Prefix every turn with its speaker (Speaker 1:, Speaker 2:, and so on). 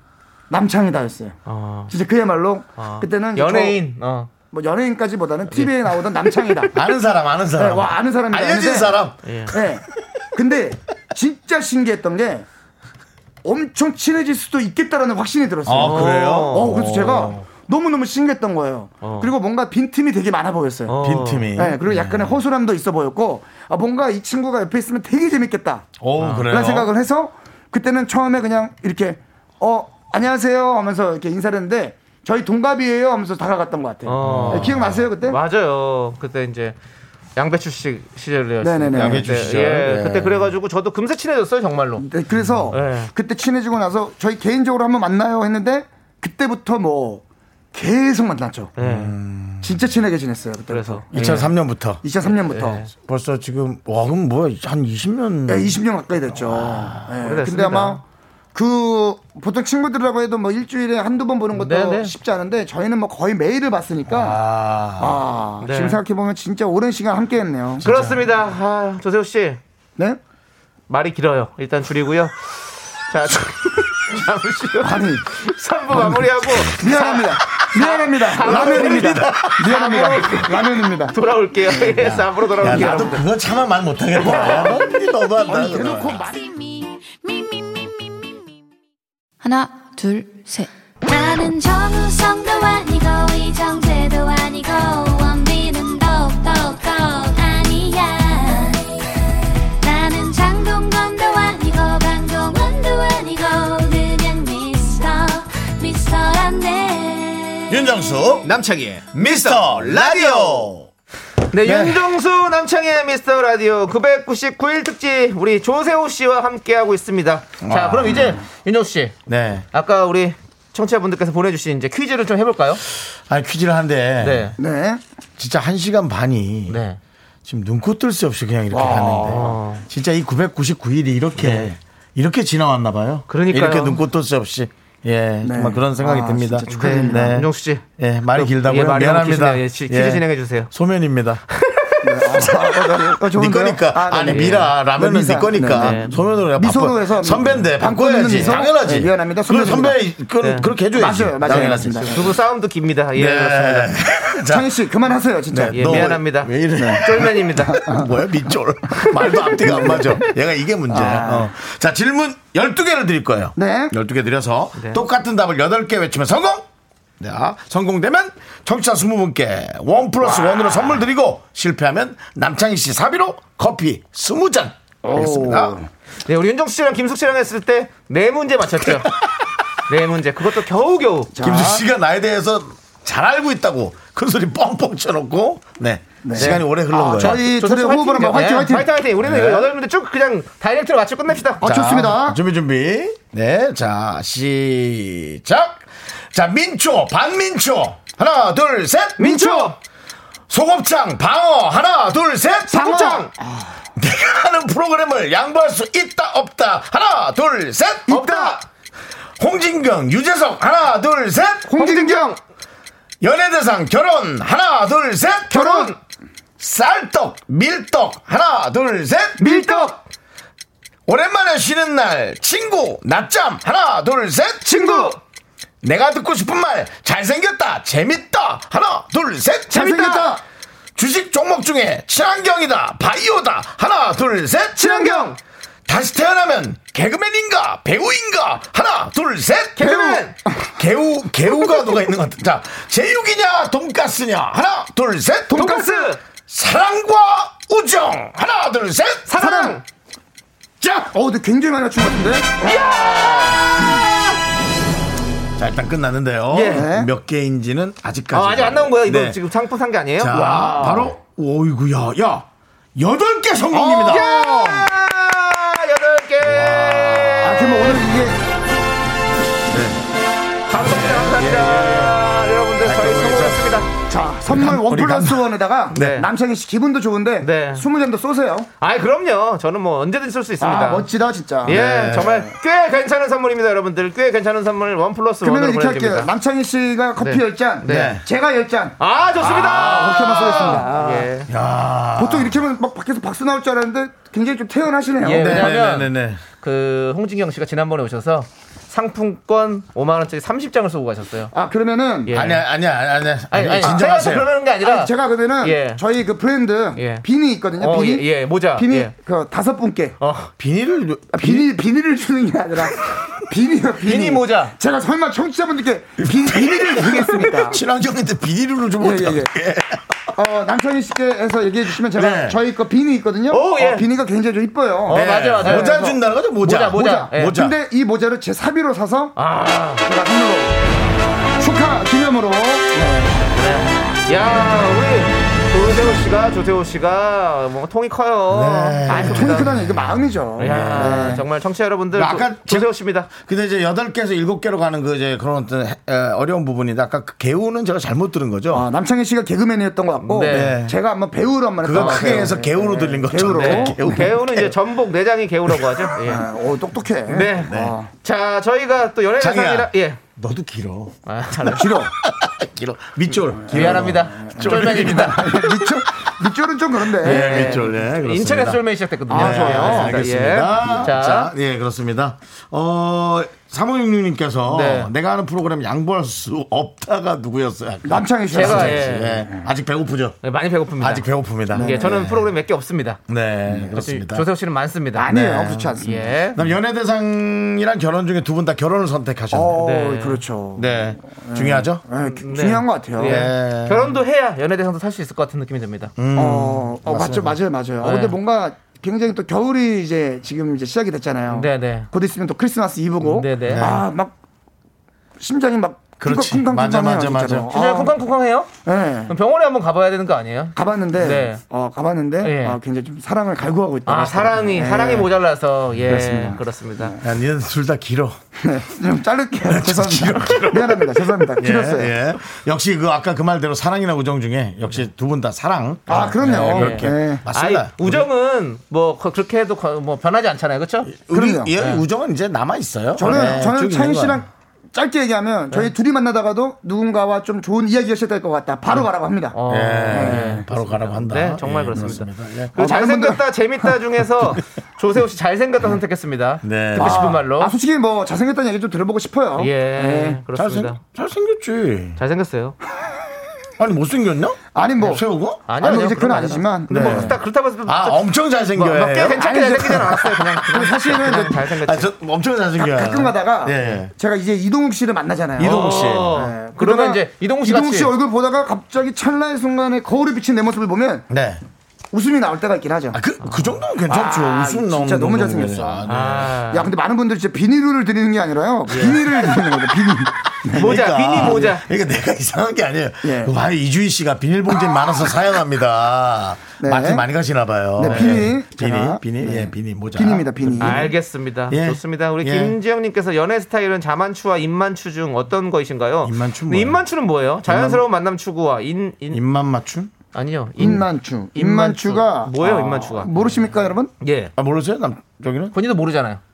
Speaker 1: 남창이다였어요.
Speaker 2: 어,
Speaker 1: 진짜 그야말로
Speaker 2: 어.
Speaker 1: 그때는 이제
Speaker 2: 연예인 어.
Speaker 1: 저- 뭐 연예인까지보다는 TV에 나오던 남창이다.
Speaker 3: 아는 사람, 아는 사람.
Speaker 1: 네, 와, 아는 사람이
Speaker 3: 알려진
Speaker 1: 아는데.
Speaker 3: 사람.
Speaker 2: 예.
Speaker 1: 네. 근데 진짜 신기했던 게 엄청 친해질 수도 있겠다라는 확신이 들었어요.
Speaker 3: 아, 그래요?
Speaker 1: 어, 그래서 제가 너무너무 신기했던 거예요.
Speaker 2: 어.
Speaker 1: 그리고 뭔가 빈틈이 되게 많아 보였어요.
Speaker 2: 어.
Speaker 3: 빈틈이.
Speaker 1: 네, 그리고 약간의 허술함도 있어 보였고 아, 뭔가 이 친구가 옆에 있으면 되게 재밌겠다.
Speaker 3: 오, 어, 그래요.
Speaker 1: 아, 그런 생각을 해서 그때는 처음에 그냥 이렇게 어 안녕하세요 하면서 이렇게 인사를 했는데 저희 동갑이에요 하면서 다가갔던 것 같아요.
Speaker 2: 어.
Speaker 1: 네, 기억나세요 그때?
Speaker 2: 맞아요. 그때 이제 양배추 씨 시절이었어요.
Speaker 1: 네네네.
Speaker 3: 양배추
Speaker 2: 그때,
Speaker 3: 시절.
Speaker 2: 예,
Speaker 3: 예.
Speaker 2: 그때 그래가지고 저도 금세 친해졌어요 정말로.
Speaker 1: 네, 그래서
Speaker 2: 네.
Speaker 1: 그때 친해지고 나서 저희 개인적으로 한번 만나요 했는데 그때부터 뭐 계속 만났죠. 음.
Speaker 2: 예.
Speaker 1: 진짜 친하게 지냈어요. 그때
Speaker 2: 그래서
Speaker 3: 2003년부터.
Speaker 1: 예, 2003년부터.
Speaker 3: 벌써 지금 와 그럼 뭐야 한 20년
Speaker 2: 네.
Speaker 1: 20년 가까이 됐죠. 예, 근데
Speaker 2: 오래됐습니다.
Speaker 1: 아마 그 보통 친구들이라고 해도 뭐 일주일에 한두 번 보는 것도
Speaker 2: 네, 네.
Speaker 1: 쉽지 않은데 저희는 뭐 거의 매일을 봤으니까 아,
Speaker 2: 네.
Speaker 1: 지금 생각해 보면 진짜 오랜 시간 함께 했네요.
Speaker 2: 그렇습니다. 아, 조세호 씨.
Speaker 1: 네?
Speaker 2: 말이 길어요. 일단 줄이고요. 자, 잠시요.
Speaker 1: 아니,
Speaker 2: 3부 마무리하고
Speaker 1: 미안합니다. 미안합니다. 라면입니다. 미안합니다. 라면입니다.
Speaker 2: 돌아올게요.
Speaker 3: 네,
Speaker 2: 예, 4부로 돌아올게요.
Speaker 3: 야, 나도 그거 참아 말 못하겠다. 너도 안 나.
Speaker 2: 어,
Speaker 3: 대놓고
Speaker 4: 하나, 둘, 셋.
Speaker 5: 나는 정우성도 아니고 이정재도 아니고 원빈은 더욱더 아니야 나는 장동건도 아니고 강동원도 아니고 그냥 미스터 미스터란데
Speaker 3: 윤정수
Speaker 2: 남창희의
Speaker 3: 미스터 라디오.
Speaker 2: 네,
Speaker 3: 예.
Speaker 2: 윤정수 남창의 미스터 라디오 999일 특집 우리 조세호 씨와 함께 하고 있습니다. 자,
Speaker 3: 와.
Speaker 2: 그럼 이제 윤정수 씨
Speaker 3: 네.
Speaker 2: 아까 우리 청취자분들께서 보내주신 이제 퀴즈를 좀 해볼까요?
Speaker 3: 아니 퀴즈를 하는데
Speaker 2: 네.
Speaker 1: 네.
Speaker 3: 진짜 한 시간 반이
Speaker 2: 네.
Speaker 3: 지금 눈코 뜰 새 없이 그냥 이렇게 가는데 진짜 이 999일이 이렇게 이렇게 지나왔나 봐요.
Speaker 2: 네. 그러니까요.
Speaker 3: 이렇게 눈코 뜰 새 없이 예 정말 그런 생각이
Speaker 1: 아,
Speaker 3: 듭니다.
Speaker 1: 진짜 축하드립니다.
Speaker 3: 네.
Speaker 2: 윤정수 씨.
Speaker 3: 예 말이
Speaker 2: 좀,
Speaker 3: 길다고요.
Speaker 2: 예, 말이 너무
Speaker 3: 미안합니다.
Speaker 2: 기시네요. 예, 퀴즈 진행해 주세요.
Speaker 3: 소면입니다.
Speaker 1: 네, 아,
Speaker 3: 네
Speaker 1: 좋은데요?
Speaker 3: 거니까
Speaker 1: 아, 네,
Speaker 3: 아니
Speaker 1: 네.
Speaker 3: 미라
Speaker 1: 네,
Speaker 3: 라면은 네
Speaker 1: 미사.
Speaker 3: 거니까
Speaker 1: 네, 네.
Speaker 3: 소면으로 내가
Speaker 1: 미소로
Speaker 3: 바꿔-
Speaker 1: 해서
Speaker 3: 선배인데
Speaker 1: 바꿔
Speaker 3: 바꿔야지
Speaker 1: 있는 미소?
Speaker 3: 당연하지
Speaker 1: 네, 미안합니다.
Speaker 3: 그
Speaker 1: 소면입니다.
Speaker 3: 선배 그
Speaker 2: 네.
Speaker 3: 그렇게 해줘야지
Speaker 1: 맞아요, 네. 맞아요.
Speaker 3: 당연하지.
Speaker 1: 맞습니다.
Speaker 2: 두 분 싸움도 깁니다. 예, 그렇습니다.
Speaker 3: 네. 자,
Speaker 1: 창희 씨 그만하세요 진짜.
Speaker 2: 예,
Speaker 3: 너
Speaker 2: 미안합니다. 네.
Speaker 3: 왜 이래?
Speaker 2: 쫄면입니다.
Speaker 3: 뭐야 밑줄 말도 앞뒤가 안 맞아 얘가 이게 문제야 어. 자 질문 12개를 드릴 거예요
Speaker 1: 아. 네.
Speaker 3: 12개 드려서
Speaker 2: 네.
Speaker 3: 똑같은 답을 8개 외치면 성공 자, 성공되면 청취자 20분께 원 플러스 원으로 선물 드리고 실패하면 남창희 씨 사비로 커피 20잔 되겠습니다
Speaker 2: 네, 우리 윤정수 씨랑 김숙 씨랑 했을 때 네 문제 맞췄죠. 네 문제. 그것도 겨우겨우.
Speaker 3: 김수 씨가 나에 대해서 잘 알고 있다고 큰 소리 뻥뻥 쳐놓고 네, 시간이 오래 흘른 거예요
Speaker 1: 아, 저희 둘의 호흡으로 막 화이팅 네. 화이팅.
Speaker 2: 네, 화이팅, 화이팅. 우리는 이거 여덟 문제 쭉 그냥 다이렉트로 맞추고 끝냅시다.
Speaker 1: 어, 좋습니다.
Speaker 3: 준비 준비. 네, 자 시작. 자 민초, 반민초. 하나, 둘, 셋.
Speaker 2: 민초!
Speaker 3: 소곱창, 방어. 하나, 둘, 셋.
Speaker 2: 방어!
Speaker 3: 내가 하는 프로그램을 양보할 수 있다 없다. 하나, 둘, 셋. 없다. 홍진경, 유재석. 하나, 둘, 셋.
Speaker 1: 홍진경
Speaker 3: 연예대상 결혼. 하나, 둘, 셋.
Speaker 1: 결혼
Speaker 3: 쌀떡, 밀떡. 하나, 둘, 셋.
Speaker 1: 밀떡
Speaker 3: 오랜만에 쉬는 날 친구 낮잠 하나 둘 셋 친구 내가 듣고 싶은 말 잘생겼다 재밌다 하나 둘 셋
Speaker 1: 잘생겼다.
Speaker 3: 주식 종목 중에 친환경이다 바이오다 하나 둘 셋
Speaker 1: 친환경
Speaker 3: 다시 태어나면 개그맨인가 배우인가 하나 둘 셋 개그맨 개우 개우가 누가 있는 것 같아 자 제육이냐 돈가스냐 하나 둘 셋
Speaker 2: 돈가스!
Speaker 3: 사랑과 우정 하나 둘 셋 사랑 자
Speaker 1: 어, 근데 굉장히 많이 맞춘 것 같은데?
Speaker 3: 자 일단 끝났는데요.
Speaker 2: 예.
Speaker 3: 몇 개인지는 아직까지
Speaker 2: 아, 아직 안 나온 거야. 이거
Speaker 3: 네.
Speaker 2: 지금 상품 산 게 아니에요?
Speaker 3: 자
Speaker 2: 와.
Speaker 3: 바로 오이구야 야 여덟 개 성공입니다.
Speaker 1: 어,
Speaker 2: 아, 여덟 개.
Speaker 1: 아, 그럼 오늘 이게 네.
Speaker 2: 감사합니다. 감사합니다.
Speaker 1: 예,
Speaker 2: 여러분들 저희 성공했습니다.
Speaker 1: 자 선물 원 플러스 원에다가
Speaker 2: 네.
Speaker 1: 남창희 씨 기분도 좋은데
Speaker 2: 네.
Speaker 1: 20잔도 쏘세요.
Speaker 2: 아이 그럼요. 저는 뭐 언제든 쓸 수 있습니다.
Speaker 1: 아 네. 멋지다 진짜.
Speaker 2: 예, 정말 꽤 괜찮은 선물입니다, 여러분들. 꽤 괜찮은 선물 원 플러스
Speaker 1: 그러면
Speaker 2: 원으로
Speaker 1: 이렇게 할게요.
Speaker 2: 보내드립니다.
Speaker 1: 남창희 씨가 커피
Speaker 2: 네.
Speaker 1: 열 10잔,
Speaker 2: 네.
Speaker 1: 예. 제가 10잔.
Speaker 2: 아, 좋습니다.
Speaker 1: 그렇게만 쓰겠습니다.
Speaker 2: 예.
Speaker 1: 보통 이렇게 하면 막 밖에서 박수 나올 줄 알았는데 굉장히 좀 태연하시네요.
Speaker 2: 예,
Speaker 1: 네.
Speaker 2: 왜냐면
Speaker 3: 네네네네.
Speaker 2: 그 홍진경 씨가 지난번에 오셔서 상품권 5만 원짜리 30장을 쏘고 가셨어요.
Speaker 1: 아 그러면은
Speaker 2: 예.
Speaker 3: 아니야 아니야 아니야
Speaker 2: 아니, 아니,
Speaker 3: 진정하세요.
Speaker 2: 제가 그러는 게 아니라
Speaker 1: 아니, 제가 그러면은
Speaker 2: 예.
Speaker 1: 저희 그 브랜드
Speaker 2: 예.
Speaker 1: 비니 있거든요.
Speaker 2: 어,
Speaker 1: 비니
Speaker 2: 예, 예, 모자.
Speaker 1: 비니
Speaker 2: 예.
Speaker 1: 그 다섯 분께
Speaker 2: 어.
Speaker 3: 비닐을
Speaker 1: 아, 비니 비니를 주는 게 아니라 비니요 비니.
Speaker 2: 비니 모자.
Speaker 1: 제가 설마 청취자분들께 비, 비니를 주겠습니까?
Speaker 3: 친환경인데 비닐을 좀
Speaker 1: 예, 예,
Speaker 3: 어떻게?
Speaker 1: 예. 어, 남성희 씨께서 얘기해 주시면 제가
Speaker 3: 네.
Speaker 1: 저희 거 비니 있거든요.
Speaker 2: 오, 예.
Speaker 1: 어, 비니가 굉장히 좀 이뻐요. 네.
Speaker 2: 어, 맞아, 맞아.
Speaker 3: 모자 준다는 거죠 모자
Speaker 2: 모자, 모자. 예.
Speaker 3: 모자.
Speaker 1: 근데 이 모자를 제 사비로 사서
Speaker 2: 아,
Speaker 1: 제가 선물로 아, 축하 기념으로
Speaker 2: 야, 우리 조세호 씨가 조세호 씨가 뭔가 통이 커요. 아,
Speaker 1: 통이 크다는 이게 마음이죠.
Speaker 2: 야,
Speaker 3: 네.
Speaker 2: 정말 청취자 여러분들
Speaker 3: 아까
Speaker 2: 조- 조세호 씨입니다.
Speaker 3: 근데 이제 8개에서 7개로 가는 그 이제 그런 어떤 해- 에, 어려운 부분인데 아까 그 개우는 제가 잘못 들은 거죠. 네.
Speaker 1: 남창희 씨가 개그맨이었던 것 같고
Speaker 2: 네.
Speaker 1: 제가 한번 배우로 한번
Speaker 3: 그거
Speaker 1: 했던 것
Speaker 3: 크게
Speaker 1: 같아요.
Speaker 3: 해서 개우로 들린 거죠.
Speaker 1: 개우로.
Speaker 3: 네, 아, 개우.
Speaker 2: 개우는 이제 전복 내장이 개우라고 하죠. 예.
Speaker 1: 오 아, 어, 똑똑해.
Speaker 2: 네.
Speaker 1: 어.
Speaker 2: 자, 저희가 또 연예인
Speaker 3: 장이야.
Speaker 2: 상이라 예. 아,
Speaker 3: 너도 길어.
Speaker 1: 길어.
Speaker 3: 길어. 밑줄.
Speaker 2: 네.
Speaker 3: 네.
Speaker 2: 미안합니다. 쫄맥입니다. 네.
Speaker 1: 밑줄 밑줄은 좀 그런데.
Speaker 3: 예, 밑줄. 예, 그렇습니다.
Speaker 2: 인천에서 쫄맥이 시작됐거든요.
Speaker 3: 아,
Speaker 2: 네,
Speaker 3: 좋아요.
Speaker 2: 알겠습니다.
Speaker 3: 알겠습니다.
Speaker 2: 예.
Speaker 3: 자.
Speaker 2: 자.
Speaker 3: 예, 그렇습니다. 어, 3566님께서
Speaker 2: 네.
Speaker 3: 내가 하는 프로그램 양보할 수 없다가 누구였어요? 아까?
Speaker 1: 남창희 씨.
Speaker 2: 제가,
Speaker 3: 남창희 씨.
Speaker 2: 예.
Speaker 3: 예. 아직 배고프죠?
Speaker 2: 네, 많이 배고픕니다.
Speaker 3: 아직 배고픕니다.
Speaker 2: 예, 저는 프로그램 몇 개 없습니다.
Speaker 3: 네, 그렇습니다. 네.
Speaker 2: 조세호 씨는 네, 많습니다.
Speaker 1: 아니에요. 그렇지 않습니다.
Speaker 2: 예.
Speaker 3: 그다음 연예대상이랑 결혼 중에 두 분 다 결혼을 선택하셨네요.
Speaker 1: 어,
Speaker 2: 네.
Speaker 1: 그렇죠.
Speaker 3: 네, 중요하죠.
Speaker 1: 예, 기- 중요한 것 같아요.
Speaker 2: 예.
Speaker 3: 네.
Speaker 2: 결혼도 해야 연예대상도 탈 수 있을 것 같은 느낌이 듭니다.
Speaker 3: 음,
Speaker 1: 어, 어, 맞죠, 맞아요, 맞아요. 어,
Speaker 2: 네.
Speaker 1: 근데 뭔가 굉장히 또 겨울이 이제 지금 이제 시작이 됐잖아요.
Speaker 2: 네네.
Speaker 1: 곧 있으면 또 크리스마스 이브고,
Speaker 2: 네, 네.
Speaker 1: 아, 막 심장이 막
Speaker 3: 그렇지.
Speaker 1: 쿵쾅쿵쾅
Speaker 3: 맞아,
Speaker 1: 해요,
Speaker 3: 맞아, 맞아.
Speaker 1: 진짜로.
Speaker 2: 진짜 쿵쾅쿵쾅해요?
Speaker 1: 아, 예.
Speaker 2: 그럼 병원에 한번 가봐야 되는 거 아니에요?
Speaker 1: 가봤는데,
Speaker 2: 네.
Speaker 1: 어, 가봤는데,
Speaker 2: 예.
Speaker 1: 아, 굉장히 좀 사랑을 갈구하고 있다.
Speaker 2: 아 사랑이 사랑이 모자라서 예
Speaker 1: 그렇습니다.
Speaker 2: 그렇습니다.
Speaker 3: 야, 니네 둘 다 길어.
Speaker 1: 좀 자를게요. 그 죄송합니다. 미안합니다. 죄송합니다.
Speaker 3: 예,
Speaker 1: 길었어요.
Speaker 3: 예. 역시 그 아까 그 말대로 사랑이나 우정 중에 역시 두 분 다 사랑.
Speaker 1: 네. 아, 그럼요.
Speaker 3: 예, 그렇게.
Speaker 1: 예.
Speaker 3: 맞습니다.
Speaker 2: 아이, 우정은 뭐 거- 그렇게 해도 거- 뭐 변하지 않잖아요, 그렇죠?
Speaker 3: 우리
Speaker 1: 그럼요. 네.
Speaker 3: 예, 우정은 이제 남아 네, 있어요.
Speaker 1: 저는 저는 창희 씨랑 짧게 얘기하면
Speaker 2: 네.
Speaker 1: 저희 둘이 만나다가도 누군가와 좀 좋은 이야기가 시작될 것 같다. 바로 가라고 합니다.
Speaker 2: 어,
Speaker 3: 예,
Speaker 2: 네.
Speaker 3: 바로 가라고 한다.
Speaker 2: 네, 정말
Speaker 3: 예,
Speaker 2: 그렇습니다.
Speaker 3: 그렇습니다. 예.
Speaker 2: 그
Speaker 1: 어, 많은
Speaker 2: 잘생겼다 재밌다 중에서 조세호 씨 잘생겼다 선택했습니다.
Speaker 3: 네.
Speaker 2: 듣고 싶은 말로.
Speaker 1: 아 솔직히 뭐 잘생겼다는 얘기 좀 들어보고 싶어요.
Speaker 2: 예,
Speaker 1: 네.
Speaker 2: 그렇습니다.
Speaker 3: 잘생, 겼지
Speaker 2: 잘생... 겼어요
Speaker 3: 아니 못생겼나?
Speaker 1: 아니 뭐
Speaker 3: 세우고?
Speaker 2: 아니요,
Speaker 1: 아니,
Speaker 2: 아니요,
Speaker 1: 이제 그건
Speaker 2: 그런 거
Speaker 1: 아니지만
Speaker 2: 근데
Speaker 1: 네.
Speaker 2: 뭐 그렇다 그렇다고 해서
Speaker 3: 아 엄청 잘생겨요.
Speaker 2: 뭐, 몇개 괜찮게
Speaker 1: 아니,
Speaker 2: 잘생기진 않았어요. 그냥, 그냥 사실은 잘생겼죠.
Speaker 3: 아, 저 엄청 잘생겨요.
Speaker 1: 가끔 가다가
Speaker 3: 예.
Speaker 1: 제가 이제 이동욱 씨를 만나잖아요.
Speaker 3: 이동욱 씨.
Speaker 2: 어,
Speaker 1: 네.
Speaker 2: 그러면
Speaker 1: 그러다가
Speaker 2: 이제 이동욱 씨
Speaker 1: 이동욱
Speaker 2: 같이
Speaker 1: 씨 얼굴 보다가 갑자기 찰나의 순간에 거울에 비친 내 모습을 보면
Speaker 3: 네.
Speaker 1: 웃음이 나올 때가 있긴 하죠.
Speaker 3: 아, 그, 그 정도면 괜찮죠.
Speaker 1: 아,
Speaker 3: 웃음
Speaker 1: 진짜
Speaker 3: 나오는
Speaker 1: 너무
Speaker 3: 정도면.
Speaker 1: 잘생겼어.
Speaker 3: 아, 네.
Speaker 2: 아, 예.
Speaker 1: 야 근데 많은 분들이 진짜 비닐을 드리는 게 아니라요. 비닐을 드리는 거죠. 비닐.
Speaker 2: 모자 비니 모자.
Speaker 3: 그러니까 내가 이상한 게 아니에요. 그
Speaker 1: 예.
Speaker 3: 와 이주희 씨가 비닐봉지 많아서 사연합니다.
Speaker 1: 네.
Speaker 3: 마트 많이 가시나 봐요.
Speaker 1: 네, 비닐.
Speaker 3: 비니,
Speaker 1: 제가,
Speaker 3: 비니,
Speaker 1: 네.
Speaker 3: 예, 비니 모자.
Speaker 1: 비닐입니다. 비닐.
Speaker 2: 알겠습니다.
Speaker 3: 예.
Speaker 2: 좋습니다. 우리
Speaker 3: 예.
Speaker 2: 김지영님께서 연애 스타일은 자만추와 입만추 중 어떤 것이신가요?
Speaker 3: 입만추
Speaker 2: 근데
Speaker 3: 뭐예요?
Speaker 2: 입만추는 뭐예요? 자연스러운 만남 추구와 인, 인
Speaker 3: 입만 맞춤?
Speaker 2: 아니요 인-
Speaker 1: 인만추. 인만추가
Speaker 2: 뭐예요? 인만추가
Speaker 1: 모르십니까 여러분?
Speaker 2: 예
Speaker 3: 아 모르세요? 남 저기는?
Speaker 2: 본인도 모르잖아요.